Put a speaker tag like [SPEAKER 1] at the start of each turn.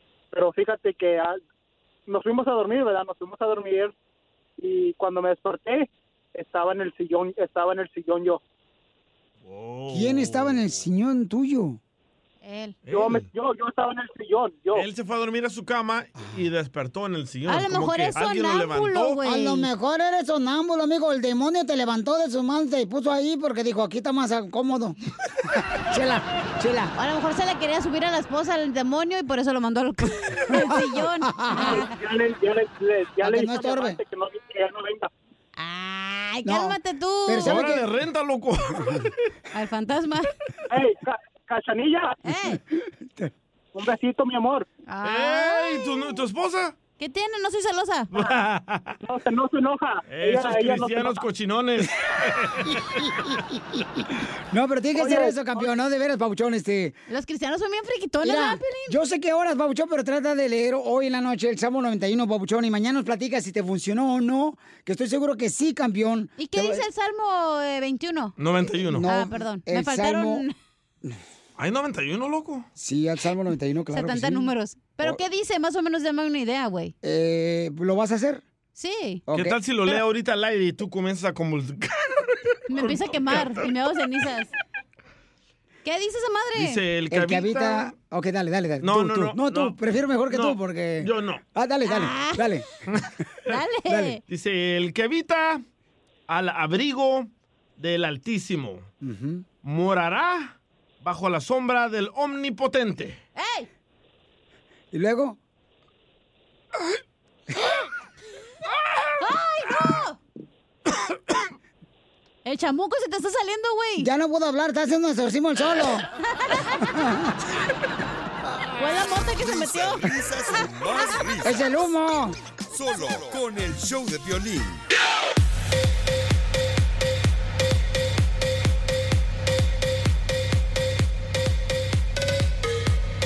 [SPEAKER 1] pero fíjate que ah, nos fuimos a dormir, ¿verdad? Nos fuimos a dormir y cuando me desperté, estaba en el sillón, estaba en el sillón yo.
[SPEAKER 2] ¿Quién estaba en el sillón tuyo?
[SPEAKER 1] Yo, me- yo, yo estaba en el sillón, yo.
[SPEAKER 3] Él se fue a dormir a su cama y despertó en el sillón.
[SPEAKER 2] A lo
[SPEAKER 3] Como
[SPEAKER 2] mejor
[SPEAKER 3] que
[SPEAKER 2] es
[SPEAKER 3] alguien lo levantó.
[SPEAKER 2] A lo mejor eres sonámbulo, amigo. El demonio te levantó de su mano y puso ahí porque dijo, aquí está más cómodo. chela, chela.
[SPEAKER 4] A lo mejor se le quería subir a la esposa al demonio y por eso lo mandó al, al sillón.
[SPEAKER 1] Ya le, ya le, le- ya le dije a
[SPEAKER 4] Para Ah, que no
[SPEAKER 1] mi
[SPEAKER 4] estorbe.
[SPEAKER 1] amante que no, que ya no venga.
[SPEAKER 4] Ay,
[SPEAKER 1] No.
[SPEAKER 4] cálmate tú.
[SPEAKER 1] Pero ¿sabe Ahora qué? le
[SPEAKER 3] renta, loco.
[SPEAKER 4] Al fantasma.
[SPEAKER 1] ¡Ey, ca- cachanilla! Un besito, mi amor.
[SPEAKER 4] Ay.
[SPEAKER 3] ¡Ey! ¿Tu, tu esposa?
[SPEAKER 4] ¿Qué tiene? No soy celosa.
[SPEAKER 1] No, se- no se enoja.
[SPEAKER 3] Esos
[SPEAKER 1] Ella- ella no se
[SPEAKER 3] cristianos
[SPEAKER 1] enoja.
[SPEAKER 3] cochinones.
[SPEAKER 2] No, pero tiene que
[SPEAKER 4] Oye,
[SPEAKER 2] ser eso, campeón, no de veras, Pabuchón, este.
[SPEAKER 4] Los cristianos son bien friquitones,
[SPEAKER 2] Mira,
[SPEAKER 4] ¿verdad, Pelín?
[SPEAKER 2] yo sé que horas, Pabuchón, pero trata de leer hoy en la noche el Salmo 91, Pabuchón, y mañana nos platicas si te funcionó o no, que estoy seguro que sí, campeón.
[SPEAKER 4] ¿Y qué
[SPEAKER 2] Te-
[SPEAKER 4] dice el Salmo eh, 21?
[SPEAKER 3] 91.
[SPEAKER 4] ah, perdón. Me
[SPEAKER 2] el
[SPEAKER 4] faltaron
[SPEAKER 3] ¿Hay 91, loco?
[SPEAKER 2] Sí, al Salmo 91, claro. que
[SPEAKER 4] 70
[SPEAKER 2] sí.
[SPEAKER 4] números. ¿Pero qué dice? Más o menos dame una idea, güey.
[SPEAKER 2] Eh, ¿Lo vas a hacer?
[SPEAKER 4] Sí.
[SPEAKER 3] ¿Qué tal si lo leo ahorita al aire y tú comienzas a convulsar?
[SPEAKER 4] Me empieza a quemar y me hago cenizas. ¿Qué dice esa madre?
[SPEAKER 3] Dice, el que habita-
[SPEAKER 2] Ok, dale, dale, dale.
[SPEAKER 3] No,
[SPEAKER 2] tú,
[SPEAKER 3] no,
[SPEAKER 2] tú.
[SPEAKER 3] no,
[SPEAKER 2] tú,
[SPEAKER 3] no.
[SPEAKER 2] prefiero mejor que
[SPEAKER 3] No,
[SPEAKER 2] tú, porque...
[SPEAKER 3] yo no.
[SPEAKER 2] Ah, dale, dale, dale.
[SPEAKER 4] Dale.
[SPEAKER 3] Dice, el que habita al abrigo del Altísimo morará bajo la sombra del Omnipotente.
[SPEAKER 4] ¡Ey!
[SPEAKER 2] ¿Y luego?
[SPEAKER 4] ¡Ay, no! El chamuco se te está saliendo, güey.
[SPEAKER 2] Ya no puedo hablar, está haciendo exorcismo el solo.
[SPEAKER 4] Fue la mota que se metió.
[SPEAKER 5] Más risas.
[SPEAKER 2] ¡Es el humo!
[SPEAKER 5] Solo con el show de violín.